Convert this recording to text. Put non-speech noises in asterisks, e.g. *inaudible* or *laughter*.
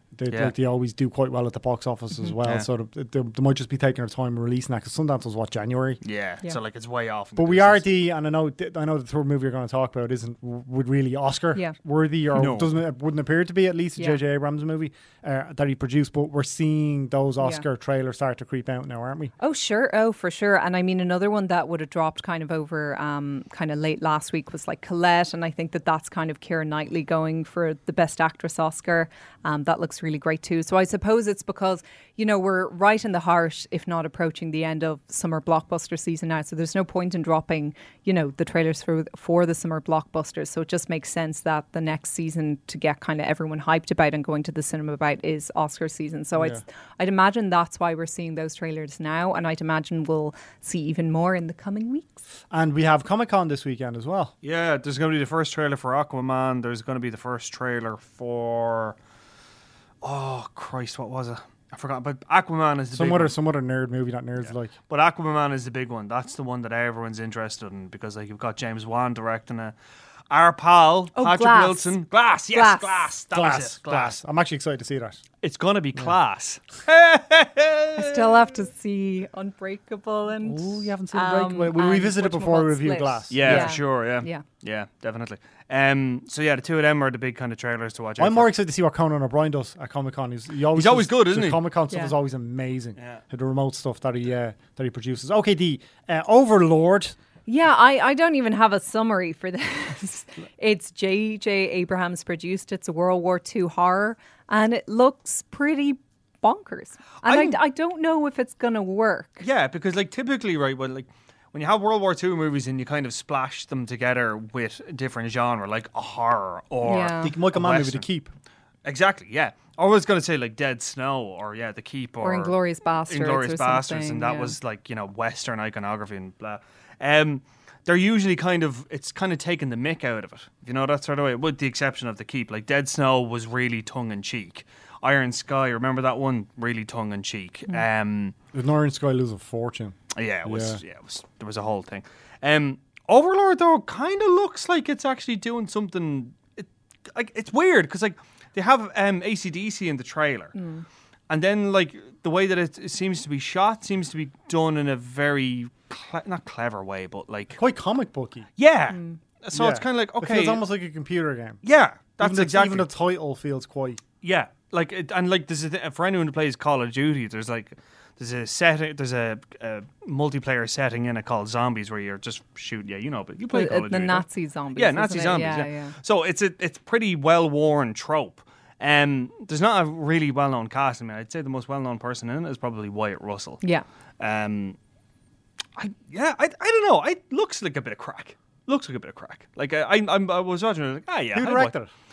They, Yeah. Mm-hmm. like, they always do quite well at the box office as well. Yeah. So they, they, they might just be taking their time releasing that because Sundance was what January. Yeah, Yeah. so like it's way off. in But the we are business. the, and I know, th- I know the third movie you're going to talk about isn't w- would really Oscar Yeah. worthy or No. doesn't it wouldn't appear to be at least a Yeah. J.J. Abrams movie uh, that he produced. But we're seeing those Yeah. Oscar trailers start to creep out now, aren't we? Oh sure, oh for sure, and I mean another one that would have dropped kind of over, um, kind of late last week was like Colette, and I think that that's kind of Keira Knightley going for the Best Actress Oscar. Um, that looks really great too. So I suppose it's because you know we're right in the heart, if not approaching the end of summer blockbuster season now. So there's no point in dropping, you know, the trailers for for the summer blockbusters. So it just makes sense that the next season to get kind of everyone hyped about and going to the cinema about is Oscar season. So I'd I'd imagine that's why we're seeing those trailers now, and I'd imagine we'll see even more in the coming weeks. And we have Comic Con this weekend as well. Yeah, there's going to be the first trailer for Aquaman. There's going to be the first trailer for. Oh Christ, what was it? I forgot. But Aquaman is the Some big other, one. some other nerd movie that nerds like. But Aquaman is the big one. That's the one that everyone's interested in because like you've got James Wan directing a. Our pal Oh, Patrick Glass. Wilson, Glass, yes, Glass, Glass. That was Glass, it. glass. I'm actually excited to see that. It's gonna be class. *laughs* I still have to see Unbreakable and Ooh, you haven't seen Unbreakable. We- we Um, and revisit it before we review whatchamacallit. Glass. Yeah, for sure. Yeah. Yeah. Yeah, definitely. Um, so yeah, the two of them are the big kind of trailers to watch. out I'm more for. excited to see what Conan O'Brien does at Comic Con. He's, he always He's always does- good, isn't the he? Comic Con stuff Yeah. is always amazing. Yeah. The remote stuff that he uh, that he produces. Okay, the uh, Overlord. Yeah, I, I don't even have a summary for this. *laughs* it's J.J. Abrams produced. It's a World War II horror, and it looks pretty bonkers. And I, I don't know if it's going to work. Yeah, because like typically, right, well, like when you have World War II movies and you kind of splash them together with a different genre, like a horror or Yeah. The Michael a Mann movie, The Western. Keep. Exactly. Yeah, I was going to say like Dead Snow or yeah, The Keep or, Inglourious Basterds Inglorious or Bastards, something, and that yeah. was like you know Western iconography and blah. Um, they're usually kind of it's kind of taking the mick out of it, you know that sort of way. With the exception of The Keep, like Dead Snow was really tongue in cheek. Iron Sky, remember that one? Really tongue in cheek. Mm. Um. With Northern Sky losing fortune. Yeah, it was. Yeah, it was. There was a whole thing. Um, Overlord though kind of looks like it's actually doing something. It, like it's weird because like they have um ACDC in the trailer, and then like the way that it, it seems to be shot seems to be done in a very cle- not clever way, but like Quite comic booky. yeah. So Yeah. it's kind of like It okay, feels almost like a computer game. yeah. That's even the, exactly Even the title feels quite. yeah, like it, and like there's a th- for anyone who plays Call of Duty, there's like there's a setting, there's a, a multiplayer setting in it called Zombies where you're just shooting. Yeah, you know, but you play The- Call of Uh, the Duty. don't you? Nazi zombies. Yeah, isn't Nazi it? zombies. Yeah, Yeah, yeah. So it's a it's pretty well worn trope. Um, there's not a really well known cast. I mean, I'd say the most well known person in it is probably Wyatt Russell. Yeah. Um, I yeah, I, I don't know. It looks like a bit of crack. Looks like a bit of crack. Like I I, I'm, I was watching it like ah yeah. Who I'd directed watch-